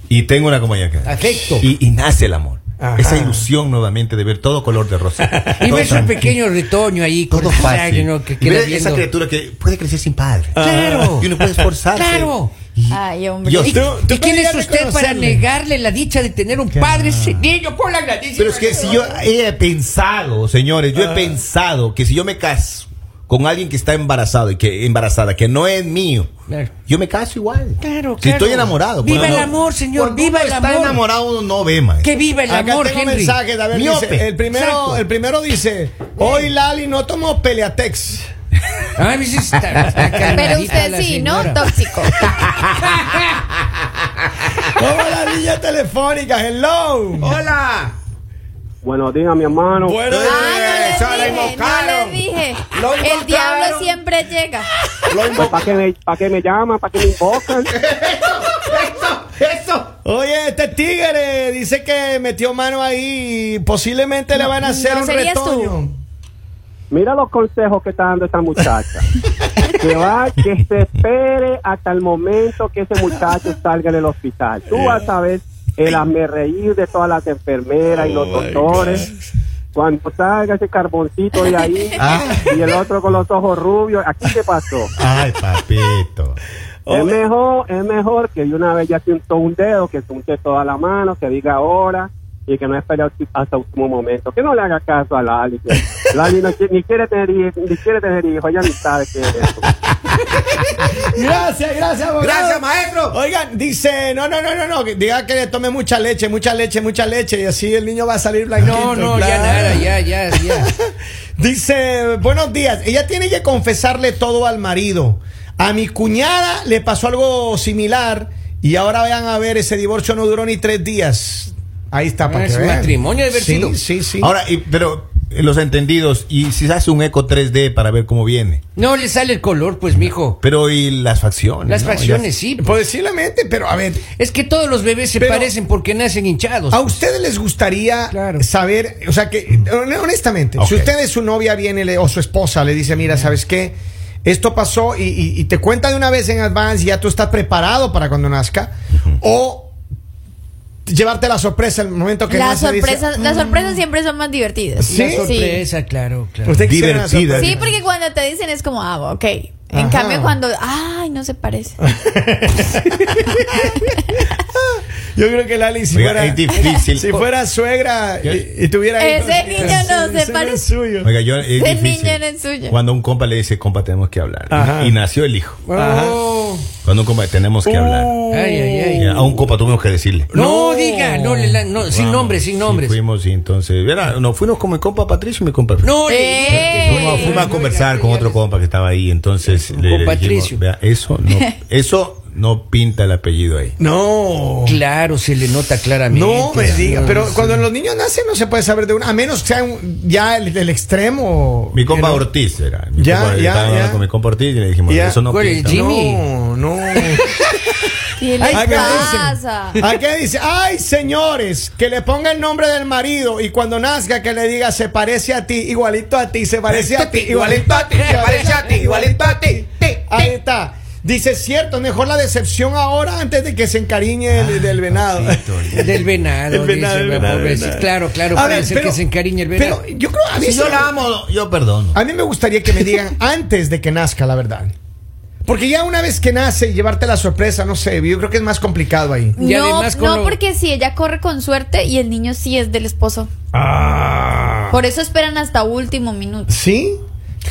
y tengo una compañía que Afecto. y, y nace el amor. Ajá. Esa ilusión nuevamente de ver todo color de rosa. Y Todo ves un tranquilo, pequeño retoño ahí con Todo el sangre, fácil. ¿no? que y queda ver esa viendo. criatura que puede crecer sin padre. Claro. Y uno puede esforzarse. Claro. Y- Ay, hombre. Yo- ¿Y, Tú- tú y quién es podrías usted para reconocerle. negarle la dicha de tener un padre senillo por la grandísima? Pero es que si yo he pensado, señores, yo he Ah. pensado que si yo me caso con alguien que está embarazado y que embarazada, que no es mío, Claro. yo me caso igual. Claro, Si claro. estoy enamorado. Viva cuando el uno- amor, señor, cuando viva uno el está amor. enamorado uno no ve, maestro. Que viva el Acá amor, tengo Henry. mensajes, a ver, dice, Miope. el primero, Exacto. el primero dice, hoy Lali no tomó peleatex. Ay, sí, está- está Pero calmadita usted la sí, ¿no? señora. Tóxico. Hola la línea telefónica, hello. ¡Hola! Buenos días, mi hermano. Oh, Bueno, Ah, eh, no la les dije, no invocaron. les dije. Lo El invocaron. diablo siempre llega. Lo invo- ¿Para qué, me, Pues, pa' qué me llaman? ¿Para qué me invocan? ¡Eso! Oye, este tigre dice que metió mano ahí y posiblemente le van a hacer no un serías tú. retoño. Mira los consejos que está dando esta muchacha. Que va, que se espere hasta el momento que ese muchacho salga del hospital. Tú vas a ver el reír de todas las enfermeras y los doctores. Cuando salga ese carboncito de ahí y el otro con los ojos rubios, aquí qué pasó. ¡Ay, papito! Es mejor, es mejor que de una vez ya siento un dedo, que unte toda la mano, que diga ahora y que no espere hasta- hasta último momento. Que no le haga caso a Lali. que Lali no, qui- ni, quiere tener, hij- ni quiere tener hijos, ella ni sabe qué es eso. Gracias, gracias, abogado. Gracias, maestro. Oigan, dice, no, no, no, no, no, que diga que le tome mucha leche, mucha leche, mucha leche, y así el niño va a salir blanquito. No, no, ya claro. nada, ya, ya, ya. Dice, buenos días, ella tiene que confesarle todo al marido. A mi cuñada le pasó algo similar, y ahora vean a ver, ese divorcio no duró ni tres días. Ahí está, para Ah, Es que un vean. matrimonio de haber Sí, sido. sí, sí. Ahora, y- pero eh, los entendidos, y si se hace un eco 3D para ver cómo viene. No le sale el color, pues, mijo. Pero y las facciones. Las ¿no? facciones, Ya- sí. pues. posiblemente, pero a ver, Es que todos los bebés se Pero- parecen porque nacen hinchados. ¿A ustedes les gustaría Claro. saber, o sea que, honestamente, si Ok. usted es su novia viene le- o su esposa le dice, mira, ¿sabes qué? Esto pasó y, y- y te cuenta de una vez en advance y ya tú estás preparado para cuando nazca, o llevarte la sorpresa en el momento que Las nace, dice, sorpresas, las sorpresas siempre son más divertidas. Sí. La sorpresa, claro, claro. "Usted quisiera una Divertida. sorpresa". Sí, porque cuando te dicen es como, ah, ok. En Ajá. cambio, cuando, ay, no se parece. Yo creo que Lali, si Oiga, fuera, es difícil. si fuera suegra y, y tuviera Ese niño no se ese es parece. suyo. Oiga, yo es Ese difícil. niño era el suyo. Cuando un compa le dice, compa, tenemos que hablar. Ajá. Y nació el hijo. Oh. Cuando un compa, tenemos que hablar. Ay, ay, ay. Ya, a un compa tuvimos que decirle. Uh. No, diga, no, le la- no, sin Vamos, nombres, sin sí, nombres. fuimos y entonces, verá, nos fuimos con mi compa Patricio y mi compa. no, Eh. Fuimos, fuimos a conversar con otro compa que estaba ahí, entonces le, Con le dijimos, Patricio. "Vea, eso no, eso no pinta el apellido ahí. No. Claro, se le nota claramente. Oh. No me diga, No, pero sí. cuando los niños nacen no se puede saber de una, a menos que sea un- ya el, el extremo. Mi compa Pero- Ortiz era. Mi Ya, compa- ya, estaba hablando ya. con mi compa Ortiz y le dijimos, Ya. eso no ¿Cuál es pinta. Jimmy? No, no. ¿Qué les Ay, ¿qué pasa? dicen? ¿A qué dice? Ay, señores, que le ponga el nombre del marido y cuando nazca que le diga se parece a ti, igualito a ti, se parece a ti, igualito a ti, se parece a ti, igualito a ti. Ahí está. Dice, cierto, mejor la decepción ahora antes de que se encariñe el- del venado. Del venado. El venado, dice, el la venado, el pobrecita. venado. Claro, claro, A puede ver, ser pero- que se encariñe el venado. Pero yo creo a mí Si yo se- la amo, yo perdono. A mí me gustaría que me digan antes de que nazca, la verdad. Porque ya una vez que nace y llevarte la sorpresa, no sé, yo creo que es más complicado ahí. Y No, además con no, lo- porque si ella corre con suerte y el niño sí es del esposo. Ah. Por eso esperan hasta último minuto. ¿Sí?